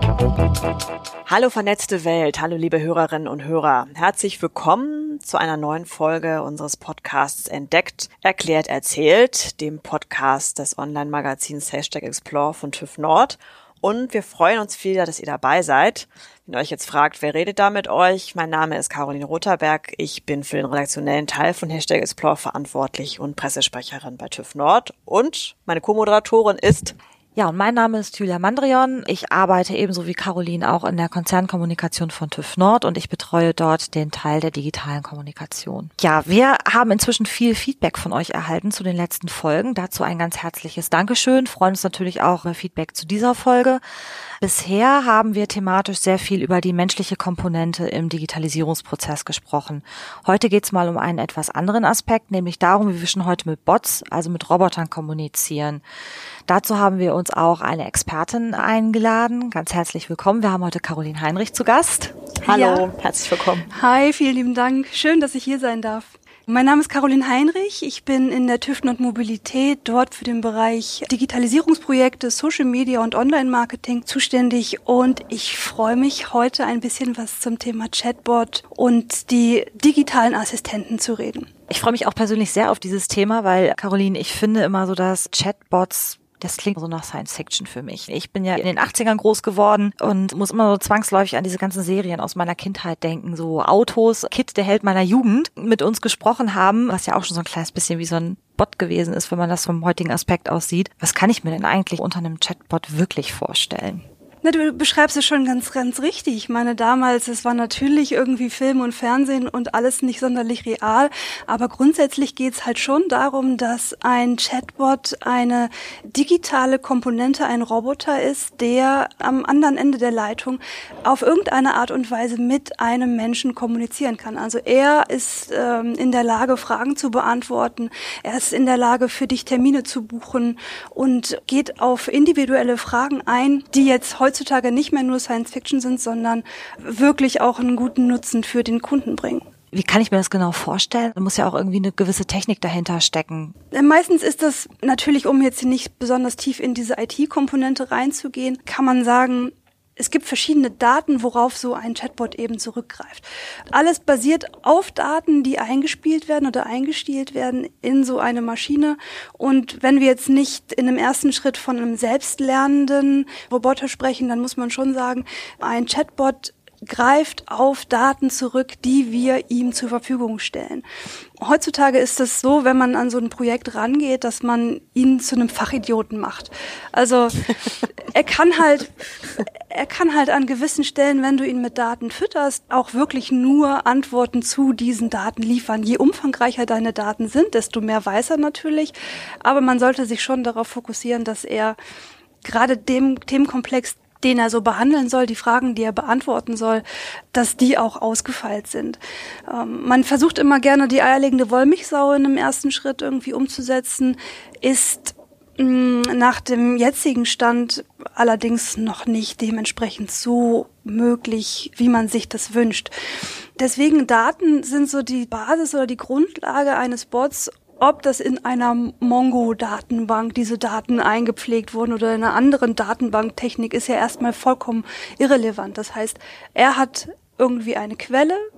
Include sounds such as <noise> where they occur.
Hallo vernetzte Welt, hallo liebe Hörerinnen und Hörer. Herzlich willkommen zu einer neuen Folge unseres Podcasts Entdeckt, Erklärt, Erzählt, dem Podcast des Online-Magazins Hashtag Explore von TÜV Nord. Und wir freuen uns viel, dass ihr dabei seid. Wenn ihr euch jetzt fragt, wer redet da mit euch? Mein Name ist Caroline Rotherberg. Ich bin für den redaktionellen Teil von Hashtag Explore verantwortlich und Pressesprecherin bei TÜV Nord. Und meine Co-Moderatorin ist ja, und mein Name ist Julia Mandrion. Ich arbeite ebenso wie Caroline auch in der Konzernkommunikation von TÜV Nord und ich betreue dort den Teil der digitalen Kommunikation. Ja, wir haben inzwischen viel Feedback von euch erhalten zu den letzten Folgen. Dazu ein ganz herzliches Dankeschön. Freuen uns natürlich auch über Feedback zu dieser Folge. Bisher haben wir thematisch sehr viel über die menschliche Komponente im Digitalisierungsprozess gesprochen. Heute geht es mal um einen etwas anderen Aspekt, nämlich darum, wie wir schon heute mit Bots, also mit Robotern kommunizieren. Dazu haben wir uns auch eine Expertin eingeladen. Ganz herzlich willkommen. Wir haben heute Caroline Heinrich zu Gast. Hallo, ja. herzlich willkommen. Hi, vielen lieben Dank. Schön, dass ich hier sein darf. Mein Name ist Caroline Heinrich. Ich bin in der TÜV Nord Mobilität dort für den Bereich Digitalisierungsprojekte, Social Media und Online-Marketing zuständig und ich freue mich heute ein bisschen was zum Thema Chatbot und die digitalen Assistenten zu reden. Ich freue mich auch persönlich sehr auf dieses Thema, weil Caroline, ich finde immer so, dass Chatbots das klingt so nach Science Fiction für mich. Ich bin ja in den 80ern groß geworden und muss immer so zwangsläufig an diese ganzen Serien aus meiner Kindheit denken. So Autos, Kid, der Held meiner Jugend, mit uns gesprochen haben, was ja auch schon so ein kleines bisschen wie so ein Bot gewesen ist, wenn man das vom heutigen Aspekt aus sieht. Was kann ich mir denn eigentlich unter einem Chatbot wirklich vorstellen? Na, du beschreibst es schon ganz, ganz richtig. Ich meine, damals, es war natürlich irgendwie Film und Fernsehen und alles nicht sonderlich real. Aber grundsätzlich geht's halt schon darum, dass ein Chatbot eine digitale Komponente, ein Roboter ist, der am anderen Ende der Leitung auf irgendeine Art und Weise mit einem Menschen kommunizieren kann. Also er ist ähm, in der Lage, Fragen zu beantworten. Er ist in der Lage, für dich Termine zu buchen und geht auf individuelle Fragen ein, die jetzt heute heutzutage nicht mehr nur Science Fiction sind, sondern wirklich auch einen guten Nutzen für den Kunden bringen. Wie kann ich mir das genau vorstellen? Da muss ja auch irgendwie eine gewisse Technik dahinter stecken. Meistens ist das natürlich, um jetzt nicht besonders tief in diese IT-Komponente reinzugehen, kann man sagen, es gibt verschiedene Daten, worauf so ein Chatbot eben zurückgreift. Alles basiert auf Daten, die eingespielt werden oder eingestielt werden in so eine Maschine. Und wenn wir jetzt nicht in einem ersten Schritt von einem selbstlernenden Roboter sprechen, dann muss man schon sagen, ein Chatbot greift auf Daten zurück, die wir ihm zur Verfügung stellen. Heutzutage ist es so, wenn man an so ein Projekt rangeht, dass man ihn zu einem Fachidioten macht. Also <laughs> er kann halt, er kann halt an gewissen Stellen, wenn du ihn mit Daten fütterst, auch wirklich nur Antworten zu diesen Daten liefern. Je umfangreicher deine Daten sind, desto mehr weiß er natürlich. Aber man sollte sich schon darauf fokussieren, dass er gerade dem Themenkomplex, den er so behandeln soll, die Fragen, die er beantworten soll, dass die auch ausgefeilt sind. Ähm, man versucht immer gerne die eierlegende Wollmilchsau in einem ersten Schritt irgendwie umzusetzen, ist mm, nach dem jetzigen Stand allerdings noch nicht dementsprechend so möglich, wie man sich das wünscht. Deswegen Daten sind so die Basis oder die Grundlage eines Bots ob das in einer Mongo-Datenbank diese Daten eingepflegt wurden oder in einer anderen Datenbanktechnik, ist ja erstmal vollkommen irrelevant. Das heißt, er hat irgendwie eine Quelle,